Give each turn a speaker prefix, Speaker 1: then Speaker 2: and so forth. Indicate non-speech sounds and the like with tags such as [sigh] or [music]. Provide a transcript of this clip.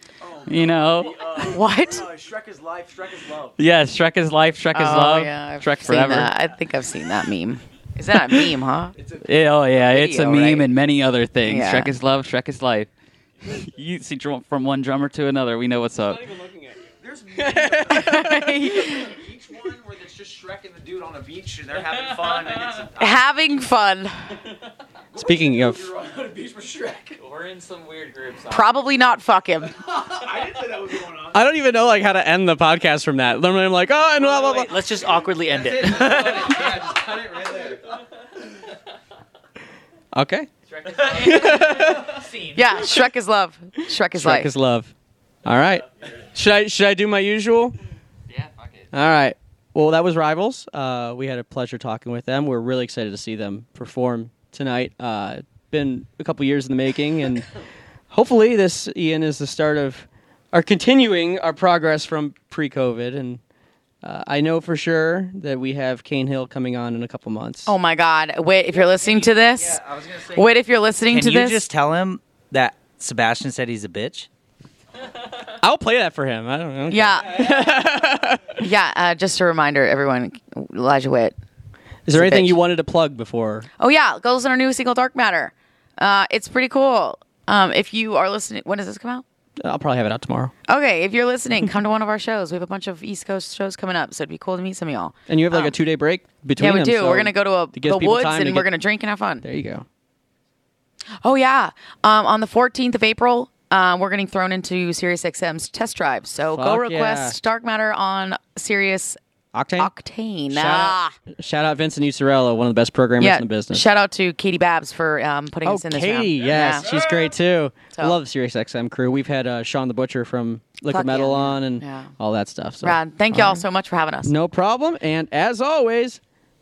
Speaker 1: You know,
Speaker 2: What? Oh,
Speaker 3: Shrek is life. Shrek is love.
Speaker 1: yeah, Shrek is life, Shrek is love, Shrek
Speaker 2: seen
Speaker 1: forever.
Speaker 2: that. I think I've seen that meme. Is that a meme, huh?
Speaker 1: Yeah, oh yeah, it's a
Speaker 2: video,
Speaker 1: meme
Speaker 2: right?
Speaker 1: and many other things.
Speaker 2: Yeah.
Speaker 1: Shrek is love, Shrek is life. [laughs] you see, drum, from one drummer to another, we know what's up.
Speaker 3: There's each one where there's just Shrek and the dude on a beach and they're having fun and it's a,
Speaker 2: [laughs] Having fun.
Speaker 4: Speaking of,
Speaker 3: you're on a beach with Shrek.
Speaker 5: We're in some weird groups.
Speaker 2: Probably not fuck him.
Speaker 3: I didn't say that was going on.
Speaker 4: I don't even know like how to end the podcast from that. Normally I'm like, oh, and blah blah blah.
Speaker 6: Let's just awkwardly end it.
Speaker 3: yeah, just cut it
Speaker 7: [laughs]
Speaker 3: right there.
Speaker 4: Okay,
Speaker 2: Yeah, Shrek is love. Shrek is
Speaker 4: Shrek
Speaker 2: life.
Speaker 4: is love. All right. Should I should I do my usual?
Speaker 1: Yeah, fuck it.
Speaker 4: All right. Well, that was Rivals. Uh, we had a pleasure talking with them. We're really excited to see them perform tonight. Uh, been a couple years in the making, and hopefully, this Ian is the start of our continuing our progress from pre-COVID. And uh, I know for sure that we have Kane Hill coming on in a couple months.
Speaker 2: Oh my God! Wait, if you're listening to this,
Speaker 5: I was gonna say.
Speaker 2: wait, if you're listening
Speaker 5: Can
Speaker 2: to
Speaker 5: you
Speaker 2: this,
Speaker 5: just tell him that Sebastian said he's a bitch?
Speaker 4: I'll play that for him. I don't know.
Speaker 2: yeah, yeah. Uh, just a reminder, everyone, Elijah Witt.
Speaker 4: Is there
Speaker 2: a
Speaker 4: anything
Speaker 2: bitch.
Speaker 4: you wanted to plug before?
Speaker 2: Oh yeah, go listen to our new single, Dark Matter. Uh, it's pretty cool. Um, if you are listening, when does this come out?
Speaker 4: I'll probably have it out tomorrow.
Speaker 2: Okay, if you're listening, come to one of our shows. We have a bunch of East Coast shows coming up, so it'd be cool to meet some of y'all.
Speaker 4: And you have like a
Speaker 2: Um,
Speaker 4: two-day break between.
Speaker 2: Yeah, we
Speaker 4: them,
Speaker 2: do.
Speaker 4: so
Speaker 2: we're gonna go to a,
Speaker 4: it gives
Speaker 2: the
Speaker 4: people
Speaker 2: woods
Speaker 4: time
Speaker 2: and
Speaker 4: to
Speaker 2: we're
Speaker 4: get-
Speaker 2: gonna drink and have fun.
Speaker 4: There you go.
Speaker 2: Oh yeah, um, on the 14th of April, um, we're getting thrown into Sirius XM's test drive. So go
Speaker 4: Fuck
Speaker 2: request Dark Matter on Sirius
Speaker 4: Octane.
Speaker 2: Octane.
Speaker 4: Shout,
Speaker 2: ah.
Speaker 4: out, shout out Vincent Ucciarello, one of the best programmers
Speaker 2: Yeah,
Speaker 4: in the business.
Speaker 2: shout out to Katie Babs for um, putting
Speaker 4: oh,
Speaker 2: us in this round.
Speaker 4: Katie, yes,
Speaker 2: Yeah.
Speaker 4: she's great too. I
Speaker 2: So-
Speaker 4: love the Sirius XM crew. We've had uh, Sean the Butcher from Liquid
Speaker 2: Fuck
Speaker 4: Metal
Speaker 2: yeah,
Speaker 4: on and
Speaker 2: Yeah.
Speaker 4: all that stuff. So
Speaker 2: Rad. Thank y'all so much for having us.
Speaker 4: no problem. And as always,